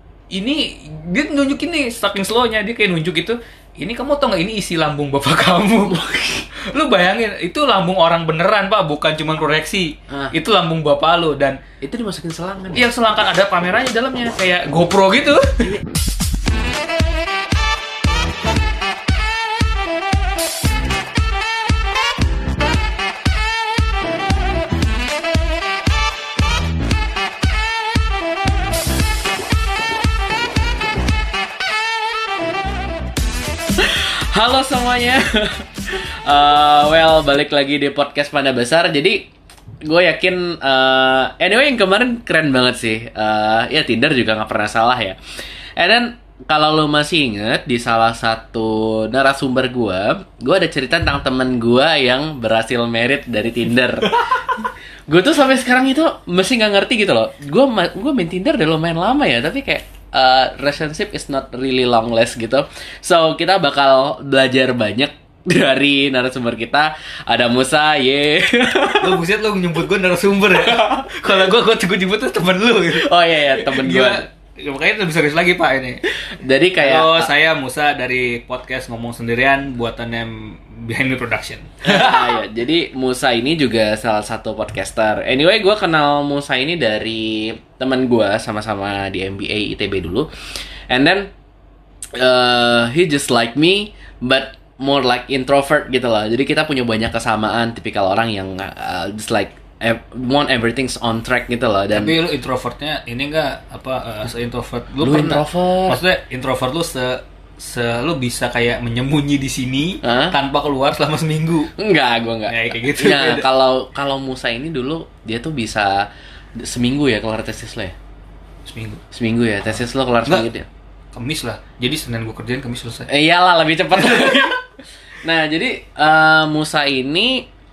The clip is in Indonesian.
Ini dia nunjukin nih saking slownya dia kayak nunjuk itu ini kamu tau nggak ini isi lambung bapak kamu? Lu bayangin itu lambung orang beneran pak bukan cuma koreksi Ah. itu lambung bapak lu dan Itu dimasukin selang kan? yang selangkan ada kameranya dalamnya kayak GoPro gitu Halo semuanya. Eh, well, balik lagi di podcast Panda Besar. Jadi gue yakin eh, anyway yang kemarin keren banget sih. Eh, ya Tinder juga nggak pernah salah ya. And then kalau lo masih inget di salah satu narasumber gue, gue ada cerita tentang temen gue yang berhasil merit dari Tinder. gue tuh sampai sekarang itu masih nggak ngerti gitu loh. Gue gue main Tinder udah lumayan lama ya, tapi kayak uh, relationship is not really long last gitu. So kita bakal belajar banyak dari narasumber kita. Ada Musa, ye. lu buset lu nyebut gue narasumber ya kalau gue gue gue nyebut tuh temen lu gitu oh iya ya temen gue. Ya, makanya lebih serius lagi pak ini Jadi kayak Halo, saya Musa dari podcast ngomong sendirian buatannya Behind Me Production. Ah, ya. Jadi Musa ini juga salah satu podcaster. Anyway, gue kenal Musa ini dari teman gue sama-sama di MBA ITB dulu. And then uh, he just like me, but more like introvert gitu lah. Jadi kita punya banyak kesamaan, tipikal orang yang uh, just like ev- want everything's on track gitu lah. Dan Tapi lu introvertnya ini enggak apa se introvert Lu introvert. Maksudnya introvert lu se se lu bisa kayak menyembunyi di sini Hah? tanpa keluar selama seminggu. enggak, gue enggak. Ya, kayak gitu. Nah, kalau kalau Musa ini dulu dia tuh bisa seminggu ya keluar tesis lo ya. Seminggu. Seminggu ya, tesis lo keluar Enggak. seminggu dia. Kemis lah. Jadi Senin gue kerjain, Kemis selesai. Eh, iyalah lebih cepat. nah jadi eh, Musa ini